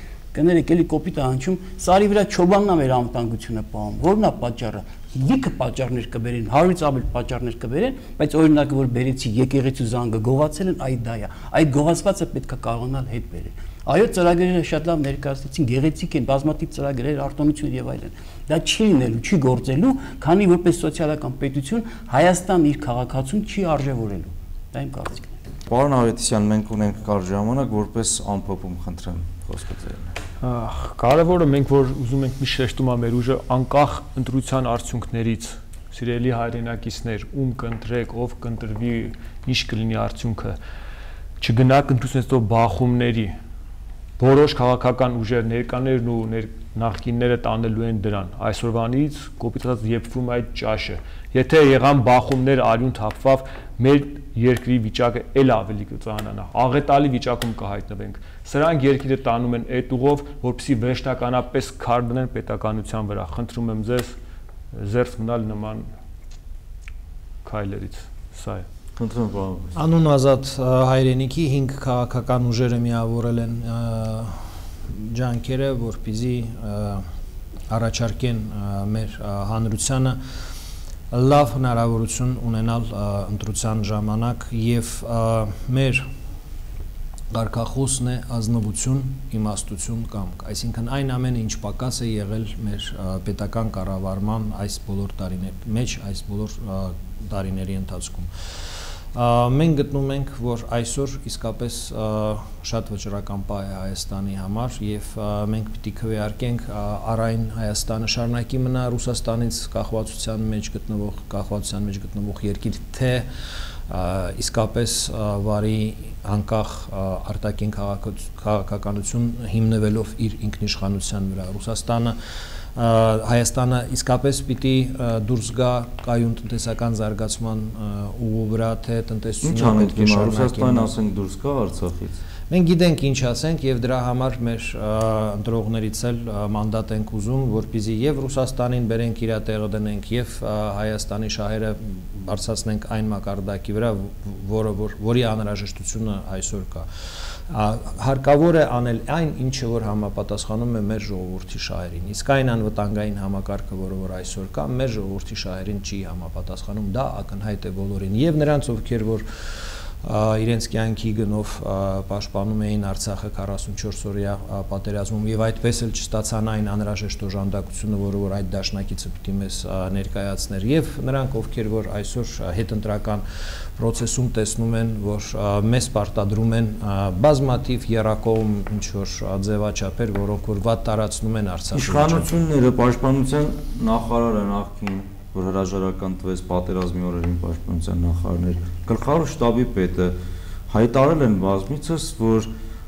կներեք էլի կոպիտ է հնչում սարի վրա չոբանն է մեր անվտանգությունը պահում որն է պատճառը լիքը պատճառներ կբերեն 100-ից ավելի պատճառներ կբերեն բայց օրինակը որ բերեցի եկեղեցու զանգը գողացել են այդ դա է այդ գողացվածը պետք է կարողանալ հետ բերել այո ծրագրերը շատ լավ ներկայացրեցին գեղեցիկ են բազմատիպ ծրագրեր արտոնություն եւ այլն դա չի լինելու չի գործելու քանի որպես սոցիալական պետություն Հայաստան իր քաղաքացուն չի արժևորելու դա իմ կարծիքն է Պարոն Ավետիսյան, մենք ունենք կար ժամանակ, որպես ամփոփում խնդրեմ խոսքը ձերն է։ Կարևորը մենք որ ուզում ենք մի շեշտում ամեր ուժը անկախ ընտրության արդյունքներից սիրելի հայրենակիցներ, ում կընտրեք, ով կընտրվի, ինչ կլինի արդյունքը, չգնաք ընտրությունից բախումների, որոշ քաղաքական ուժեր ներկաներն ու ներ, նախկինները տանելու են դրան։ Այսօրվանից կոպիտ եփվում այդ ճաշը։ Եթե եղան բախումներ, արյուն թափվավ, մեր երկրի վիճակը ել ավելի կծանանա։ Աղետալի վիճակում կհայտնվենք։ Սրանք երկիրը տանում են այդ ուղով, որպեսի վերջնականապես քար դնեն պետականության վրա։ Խնդրում եմ ձեզ զերծ մնալ նման քայլերից։ Սա է։ Խնդրում եմ։ Անուն ազատ հայրենիքի 5 քաղաքական ուժերը միավորել են ջանքերը, որպիսի առաջարկեն մեր հանրությանը լավ հնարավորություն ունենալ ընտրության ժամանակ եւ մեր Ղարքախոսն է ազնվություն, իմաստություն կամք։ Այսինքն այն ամենը ինչ պակաս է եղել մեր պետական կառավարման այս բոլոր տարիների մեջ, այս բոլոր տարիների ընթացքում մենք գտնում ենք, որ այսօր իսկապես շատ վճռական պահ է Հայաստանի համար եւ մենք պիտի քվեարկենք առայն Հայաստանը շարունակի մնա Ռուսաստանից կախվածության մեջ գտնվող կախվածության մեջ գտնվող երկիր, թե իսկապես վարի անկախ արտաքին քաղաքականություն հիմնվելով իր ինքնիշխանության վրա Ռուսաստանը Հայաստանը իսկապես պիտի դուրս գա կայուն տնտեսական զարգացման ուղու վրա, թե տնտեսությունը պետք է շարունակի։ Ռուսաստանը ասենք դուրս գա Արցախից։ Մենք գիտենք ինչ ասենք եւ դրա համար մեր ընտրողներից էլ մանդատ ենք ուզում, որպիսի եւ Ռուսաստանին բերենք իր տեղը դնենք եւ Հայաստանի շահերը բարձրացնենք այն մակարդակի վրա, որը որ, որի անհրաժեշտությունը այսօր կա հարկավոր է անել այն, ինչը որ համապատասխանում է մեր ժողովրդի շահերին։ Իսկ այն անվտանգային համակարգը, որը որ այսօր կա, մեր ժողովրդի շահերին չի համապատասխանում, դա ակնհայտ է բոլորին։ Եվ նրանց, ովքեր որ իրենց կյանքի գնով պաշտպանում էին Արցախը 44 օրյա պատերազմում եւ այդպես էլ չստացան այն անհրաժեշտ օժանդակությունը, որը որ այդ դաշնակիցը պիտի մեզ ներկայացներ եւ նրանք ովքեր որ այսօր հետընտրական process-ում տեսնում են, որ մեզ պարտադրում են բազմատիվ երակողմ ինչ որ ձևաչափեր, որոնք որ վատ տարածնում են Արցախի։ Իշխանությունները պաշտպանության նախարարը նախքին որ հրաժարական տվեց պատերազմի օրերին պաշտպանության նախարարներ գլխավոր շտաբի պետը հայտարարել են բազմիցս որ